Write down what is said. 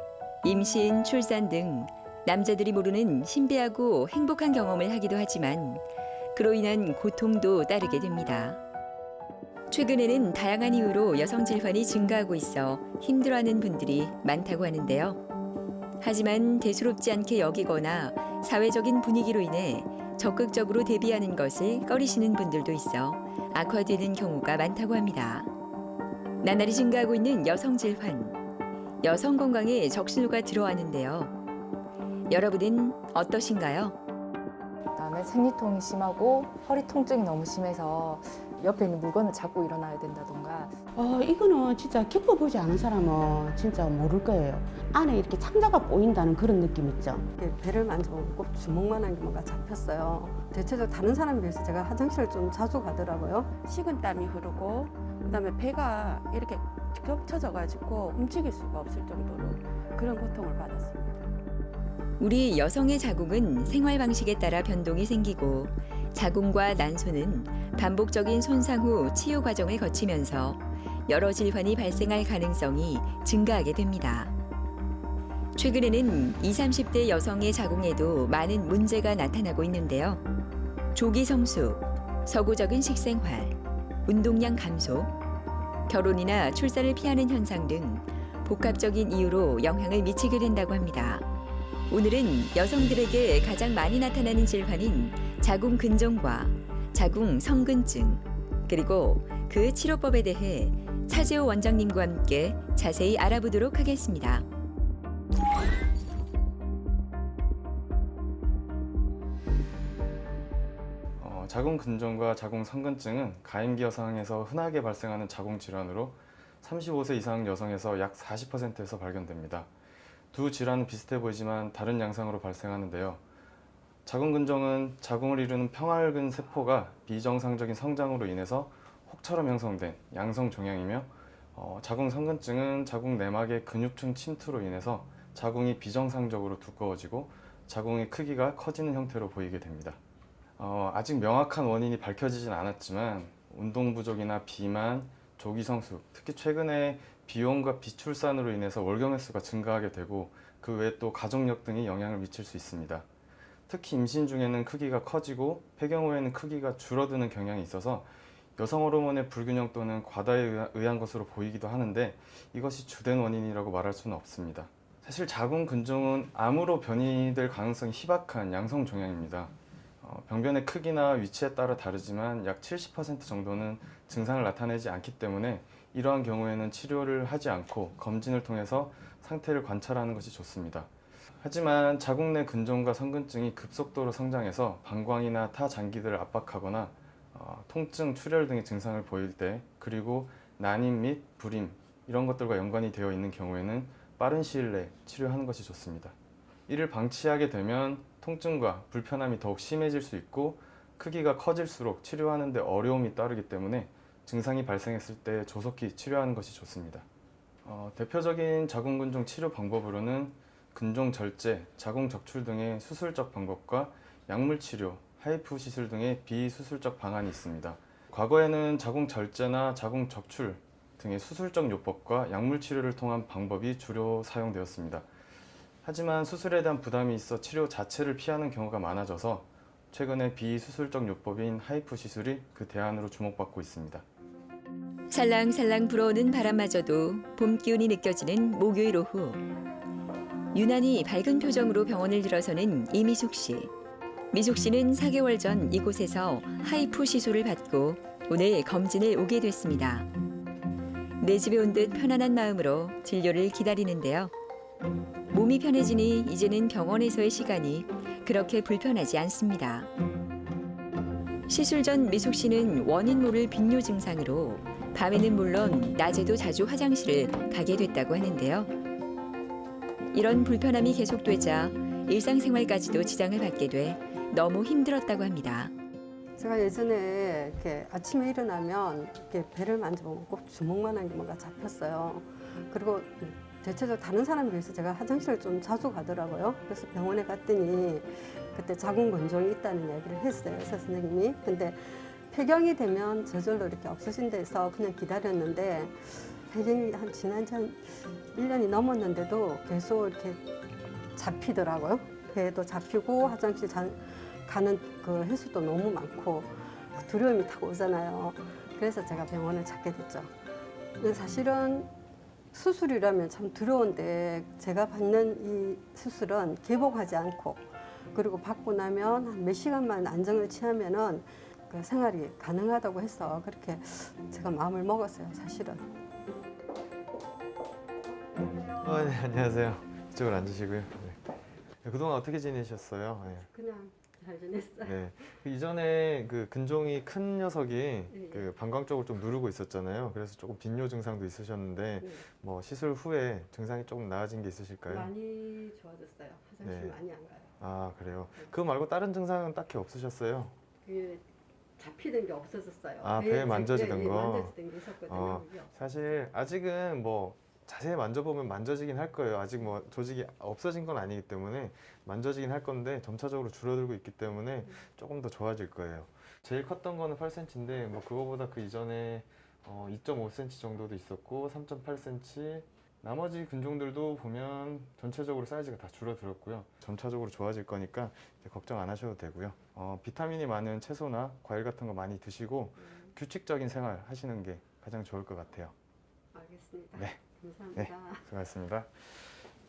임신, 출산 등 남자들이 모르는 신비하고 행복한 경험을 하기도 하지만 그로 인한 고통도 따르게 됩니다. 최근에는 다양한 이유로 여성 질환이 증가하고 있어 힘들어하는 분들이 많다고 하는데요. 하지만 대수롭지 않게 여기거나 사회적인 분위기로 인해 적극적으로 대비하는 것을 꺼리시는 분들도 있어 악화되는 경우가 많다고 합니다. 나날이 증가하고 있는 여성 질환. 여성 건강에 적신호가 들어왔는데요. 여러분은 어떠신가요? 그다음에 생리통이 심하고 허리 통증이 너무 심해서 옆에 있는 물건을 잡고 일어나야 된다던가 어, 이거는 진짜 겪어보지 않은 사람은 진짜 모를 거예요. 안에 이렇게 창자가 보인다는 그런 느낌 있죠. 이렇게 배를 만져보면 꼭 주먹만한 게 뭔가 잡혔어요. 대체적으로 다른 사람에 비해서 제가 화장실을 좀 자주 가더라고요. 식은땀이 흐르고 그다음에 배가 이렇게 겹쳐져 가지고 움직일 수가 없을 정도로 그런 고통을 받았습니다. 우리 여성의 자궁은 생활 방식에 따라 변동이 생기고 자궁과 난소는 반복적인 손상 후 치유 과정을 거치면서 여러 질환이 발생할 가능성이 증가하게 됩니다. 최근에는 20, 30대 여성의 자궁에도 많은 문제가 나타나고 있는데요. 조기 성숙, 서구적인 식생활, 운동량 감소, 결혼이나 출산을 피하는 현상 등 복합적인 이유로 영향을 미치게 된다고 합니다. 오늘은 여성들에게 가장 많이 나타나는 질환인 자궁 근종과 자궁 성근증 그리고 그 치료법에 대해 차재호 원장님과 함께 자세히 알아보도록 하겠습니다. 어, 자궁 근종과 자궁 성근증은 가임기 여성에서 흔하게 발생하는 자궁 질환으로 35세 이상 여성에서 약 40%에서 발견됩니다. 두 질환은 비슷해 보이지만 다른 양상으로 발생하는데요. 자궁 근종은 자궁을 이루는 평활근 세포가 비정상적인 성장으로 인해서 혹처럼 형성된 양성 종양이며 어, 자궁 성근증은 자궁 내막의 근육층 침투로 인해서 자궁이 비정상적으로 두꺼워지고 자궁의 크기가 커지는 형태로 보이게 됩니다. 어, 아직 명확한 원인이 밝혀지진 않았지만 운동 부족이나 비만, 조기 성숙, 특히 최근에 비용과 비출산으로 인해서 월경 횟수가 증가하게 되고 그 외에 또 가족력 등이 영향을 미칠 수 있습니다. 특히 임신 중에는 크기가 커지고 폐경 후에는 크기가 줄어드는 경향이 있어서 여성 호르몬의 불균형 또는 과다에 의한 것으로 보이기도 하는데 이것이 주된 원인이라고 말할 수는 없습니다. 사실 자궁 근종은 암으로 변이될 가능성이 희박한 양성 종양입니다. 어, 병변의 크기나 위치에 따라 다르지만 약 70% 정도는 증상을 나타내지 않기 때문에 이러한 경우에는 치료를 하지 않고 검진을 통해서 상태를 관찰하는 것이 좋습니다. 하지만 자궁 내 근종과 성근증이 급속도로 성장해서 방광이나 타 장기들을 압박하거나 어, 통증, 출혈 등의 증상을 보일 때 그리고 난임 및 불임 이런 것들과 연관이 되어 있는 경우에는 빠른 시일 내에 치료하는 것이 좋습니다. 이를 방치하게 되면 통증과 불편함이 더욱 심해질 수 있고 크기가 커질수록 치료하는 데 어려움이 따르기 때문에 증상이 발생했을 때 조속히 치료하는 것이 좋습니다. 어, 대표적인 자궁근종 치료 방법으로는 근종 절제, 자궁 적출 등의 수술적 방법과 약물 치료, 하이프 시술 등의 비수술적 방안이 있습니다. 과거에는 자궁 절제나 자궁 적출 등의 수술적 요법과 약물 치료를 통한 방법이 주로 사용되었습니다. 하지만 수술에 대한 부담이 있어 치료 자체를 피하는 경우가 많아져서 최근에 비수술적 요법인 하이프 시술이 그 대안으로 주목받고 있습니다. 살랑살랑 불어오는 바람마저도 봄 기운이 느껴지는 목요일 오후. 유난히 밝은 표정으로 병원을 들어서는 이미숙 씨. 미숙 씨는 4개월 전 이곳에서 하이프 시술을 받고 오늘 검진을 오게 됐습니다. 내 집에 온 듯 편안한 마음으로 진료를 기다리는데요. 몸이 편해지니 이제는 병원에서의 시간이 그렇게 불편하지 않습니다. 시술 전 미숙 씨는 원인 모를 빈뇨 증상으로 밤에는 물론 낮에도 자주 화장실을 가게 됐다고 하는데요. 이런 불편함이 계속되자 일상생활까지도 지장을 받게 돼 너무 힘들었다고 합니다. 제가 예전에 이렇게 아침에 일어나면 이렇게 배를 만져보면 꼭 주먹만한 게 뭔가 잡혔어요. 그리고 대체적으로 다른 사람에 비해서 제가 화장실을 좀 자주 가더라고요. 그래서 병원에 갔더니 그때 자궁 건종이 있다는 얘기를 했어요. 선생님이. 근데 폐경이 되면 저절로 이렇게 없어진다 해서 그냥 기다렸는데 폐경이 한 지난 지한 1년이 넘었는데도 계속 이렇게 잡히더라고요. 배도 잡히고 화장실 자- 가는 그 횟수도 너무 많고 두려움이 타고 오잖아요. 그래서 제가 병원을 찾게 됐죠. 사실은 수술이라면 참 두려운데 제가 받는 이 수술은 개복하지 않고 그리고 받고 나면 한 몇 시간만 안정을 취하면은 그 생활이 가능하다고 해서 그렇게 제가 마음을 먹었어요, 사실은. 어, 네, 안녕하세요. 이쪽으로 앉으시고요. 네. 네, 그동안 어떻게 지내셨어요? 네. 그냥 잘 지냈어요. 네. 그 이전에 그 근종이 큰 녀석이 그 방광 쪽을 좀 누르고 있었잖아요. 그래서 조금 빈뇨 증상도 있으셨는데 네. 뭐 시술 후에 증상이 조금 나아진 게 있으실까요? 많이 좋아졌어요. 화장실 네. 많이 안 가요. 아 그래요. 그거 말고 다른 증상은 딱히 없으셨어요? 그게 잡히던 게 없어졌어요. 아, 배에 배에 만져지던 예, 예, 거? 만져지던 게 있었거든요. 어. 사실 아직은 뭐 자세히 만져보면 만져지긴 할 거예요. 아직 뭐 조직이 없어진 건 아니기 때문에 만져지긴 할 건데 점차적으로 줄어들고 있기 때문에 조금 더 좋아질 거예요. 제일 컸던 거는 8cm인데 뭐 그거보다 그 이전에 어 2.5cm 정도도 있었고 3.8cm 나머지 근종들도 보면 전체적으로 사이즈가 다 줄어들었고요. 점차적으로 좋아질 거니까 걱정 안 하셔도 되고요. 어, 비타민이 많은 채소나 과일 같은 거 많이 드시고 음, 규칙적인 생활 하시는 게 가장 좋을 것 같아요. 알겠습니다. 네. 감사합니다. 수고하셨습니다.